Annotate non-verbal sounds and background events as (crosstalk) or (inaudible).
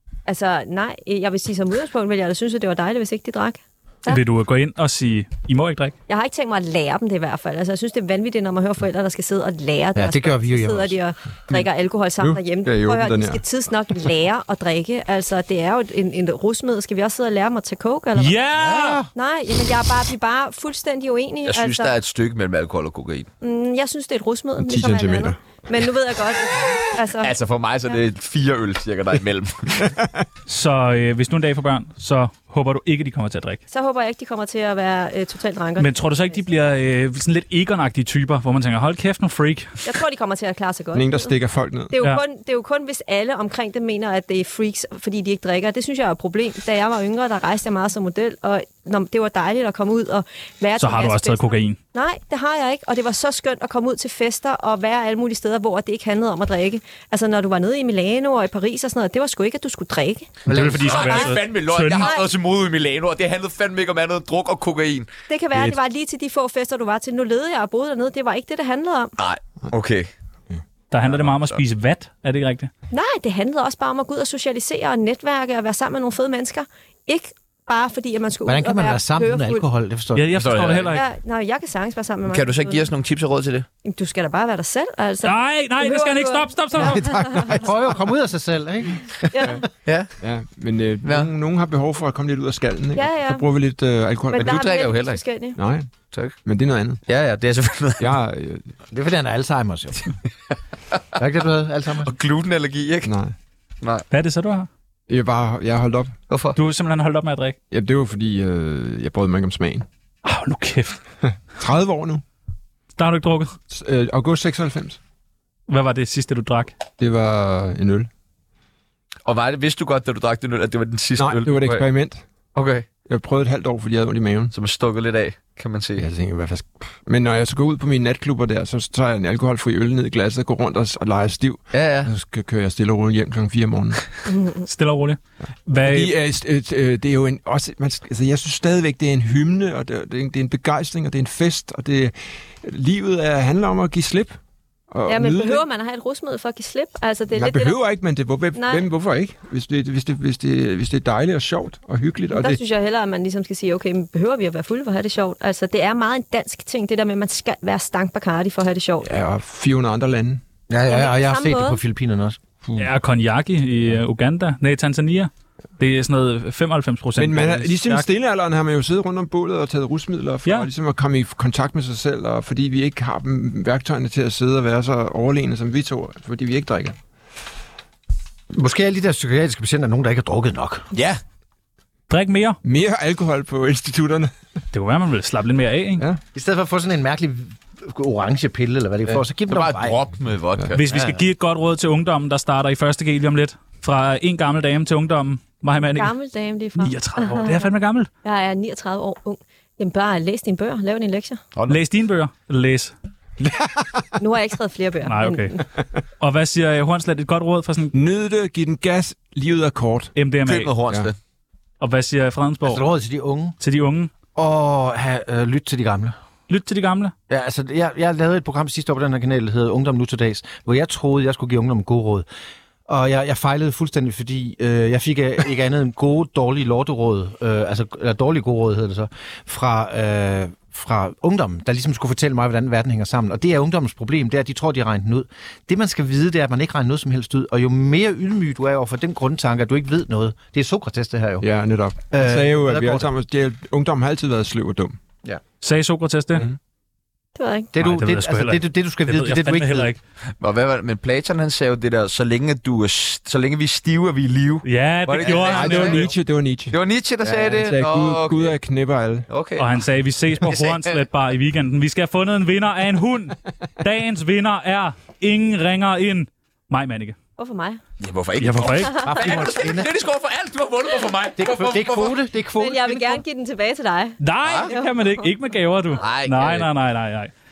Altså, nej. øh, Jeg vil sige, som udgangspunkt ville jeg da synes, at det var dejligt, hvis ikke de drak. Ja. Vil du øh, gå ind og sige, I må ikke drikke? Jeg har ikke tænkt mig at lære dem det i hvert fald. Altså, jeg synes, det er vanvittigt, når man hører forældre, der skal sidde og lære Ja, deres det gør børn. vi jo Så hjemme sidder de og drikker alkohol sammen Nu derhjemme. skal jeg Prøv at åbne høre, den de her. skal tidsnok lære at drikke. Altså, det er jo en, en rusmiddel. Skal vi også sidde og lære dem at tage coke? Eller hvad? Ja! Yeah! Nej, jamen, jeg er bare, vi er bare fuldstændig uenige. Jeg synes, altså, der er et stykke mellem alkohol og kokain. mm, jeg synes, det er et rusmiddel. 10 ligesom alt centimeter. andet. Men nu ved jeg godt, altså, altså Altså for mig så er det fire øl cirka der er (laughs) imellem. Så øh, hvis du en dag får børn, så håber du ikke, de kommer til at drikke. så håber jeg ikke, de kommer til at være øh, totalt ranker. Men tror du så ikke, de bliver øh, sådan lidt egon typer, hvor man tænker, hold kæft, nu freak. Jeg tror, de kommer til at klare sig godt. En, der stikker folk ned. Det er, jo Ja. ja. kun, det er jo kun, hvis alle omkring dem mener, at det er freaks, fordi de ikke drikker. Det synes jeg er et problem. Da jeg var yngre, der rejste jeg meget som model, og når, det var dejligt at komme ud og Så være til har du masse også taget fester. kokain. Nej, det har jeg ikke, og det var så skønt at komme ud til fester og være alle mulige steder, hvor det ikke handlede om at drikke. Altså, når du var nede i Milano og i Paris og sådan noget, det var sgu ikke, at du skulle drikke. Men det er vel, fordi, så det er fandme løgn. Jeg har været til mode i Milano, og det handlede fandme ikke om andet end druk og kokain. Det kan være, at det var lige til de få fester, du var til. Nu levede jeg og boede dernede. Det var ikke det, det handlede om. Nej, okay. Der handler det meget om at spise vat, er det ikke rigtigt? Nej, det handlede også bare om at gå ud og socialisere og netværke og være sammen med nogle fede mennesker. Ikke bare fordi, at man skulle Hvordan ud kan og man være være sammen uden hørefuld. alkohol? Det forstår jeg. Ja, jeg forstår det heller ikke. Ja, nej, jeg kan sagtens være sammen med mig. Kan du så ikke give os nogle tips og råd til det? Jamen, Du skal da bare være dig selv, altså. Nej, nej, det skal han ikke. Stop, stop, stop. (laughs) Jeg prøver at komme ud af sig selv, ikke? Ja. Ja, men øh, Ja. nogen, nogen har behov for at komme lidt ud af skallen, ikke? Ja, ja. Så bruger vi lidt øh, alkohol. Men Men der du har vi drikker jo lidt heller ikke. forskellige. Nej, Tak. men det er noget andet. Ja, ja, det er selvfølgelig. Jeg, øh, Det er fordi, han er Alzheimer's, jo. Er det ikke det, du havde? Alzheimer's? Og glutenallergi, ikke? nej. Hvad er det så, du har? Jeg, er bare, jeg har holdt op. Hvorfor? Du er simpelthen holdt op med at drikke. Ja, det var fordi, øh, jeg brød mig ikke om smagen. Åh, nu (laughs) kæft. 30 år nu. Der har du ikke drukket. S- øh, august 96. Hvad var det sidste, du drak? Det var en øl. Og var det, vidste du godt, da du drak den øl, at det var den sidste Nej, øl? det var et du drak? eksperiment. Okay, Jeg prøvede et halvt år, fordi jeg havde ondt i maven. så man stukket lidt af, kan man sige. Jeg tænkte, hvad fanden- pff. Men når jeg så går ud på mine natklubber der, så tager jeg en alkoholfri øl ned i glasset, går rundt og, og leger stiv. Ja, ja. Og så k- kører jeg stille og roligt hjem kl. 4 om morgenen. Stille og roligt. Hvad, Fordi, øh, øh, øh, det er jo en, også, man, skal- altså, jeg synes stadigvæk, det er en hymne, og det, er- det, er, en, det er en begejstring, og det er en fest, og det, livet er, handler om at give slip. Og Ja, men nyde det. behøver man at have et rusmiddel for at give slip? Altså, det er Man lidt det, der, behøver ikke, men det, hvor, hvem, Nej. hvem, hvorfor ikke? Hvis det, hvis, det, hvis, det, hvis det er dejligt og sjovt og hyggeligt. Og der det, synes jeg hellere, at man ligesom skal sige, okay, men behøver vi at være fulde for at have det sjovt? Altså, det er meget en dansk ting, det der med, at man skal være stank Bacardi for at have det sjovt. ja, og 400 andre lande. Ja, ja, ja, og jeg har Samme set det måde. på Filippinerne også. Ja, konjaki i øh, Uganda. Nej, Tanzania. Det er sådan noget 95 procent. Men man har, ligesom i stillealderen har man jo siddet rundt om bålet og taget rusmidler for Ja. ja. ligesom at komme i kontakt med sig selv, og fordi vi ikke har dem, værktøjerne til at sidde og være så overlegne som vi to, fordi vi ikke drikker. Måske alle de der psykiatriske patienter er nogen, der ikke har drukket nok. Ja, Drik mere. Mere alkohol på (laughs) institutterne. Det kunne være, man ville slappe lidt mere af, ikke? Ja. I stedet for at få sådan en mærkelig orange pille, eller hvad det er, for, så giv dem det var dog et vej. drop med vodka. Hvis vi skal give et godt råd til ungdommen, der starter i første G lige om lidt. Fra en gammel dame til ungdommen. Maja Manning. Gammel dame lige fra. 39 år. Det er fandme gammel. Jeg er 39 år ung. Jamen bare læs dine bøger, lav dine lektier. Læs dine bøger. Læs. Nu har jeg ikke skrevet flere bøger. Nej, okay. Og hvad siger øh, Hornslet? Et godt råd for sådan Nyd det, giv den gas, livet er kort. Køb MDMA. noget hornslet. Og hvad siger Altså, Fredensborg råd til de unge. til de unge? Og have, øh, lyt til de gamle. Lyt til de gamle. Ja, altså, jeg, jeg lavede et program sidste år på den her kanal, der hedder Ungdom Nu til Dags, hvor jeg troede, jeg skulle give ungdommen gode råd. Og jeg, jeg fejlede fuldstændig, fordi øh, jeg fik øh, ikke andet end gode, dårlige lorteråd, øh, altså eller dårlige gode råd hedder det så, fra, øh, fra ungdommen, der ligesom skulle fortælle mig, hvordan verden hænger sammen. Og det er ungdommens problem, det er, at de tror, de har regnet den ud. Det, man skal vide, det er, at man ikke regner noget som helst ud. Og jo mere ydmyg du er over for den grundtanke, at du ikke ved noget, det er Sokrates det her jo. Øh, Ja, netop. Jeg sagde jo, hvad at vi går alle der? sammen, det Øh, er, ungdommen har altid været sløv og dum. Sagde Sokrates Mm. det? Mhm. (laughs) Det ved jeg ikke. Nej, Det, du, det ved det, jeg sgu altså, heller det, du- det, du skal Det vide, ved det er jeg det, du fandme ikke ved. heller ikke. Og hvad var det? Men Platon han sagde jo det der, så længe, at du er, st- så længe vi er stive, er vi i live. Ja, Var det det ikke- gjorde Nej, han. det var jo. Nietzsche, det var Nietzsche. Det var Nietzsche, der Ja, sagde han det. sagde, Gud, Nå, Gud er knipper alle. okay. Og han sagde, (laughs) vi ses på Det sagde han. Hornslet Bar i weekenden. Vi skal have fundet en vinder af en hund. Dagens vinder er ingen ringer ind. Mig, Mannike. Hvorfor mig? Ja, hvorfor ikke? Ja, hvorfor ikke? Er (laughs) du simpelthen kritisk over for alt? Du har vundet mig for mig. Det er, det er kvote, det er kvote. Men jeg vil gerne give den tilbage til dig. Nej, det kan man ikke. Ikke med gaver, du. Nej, nej, kan nej, nej, nej, nej.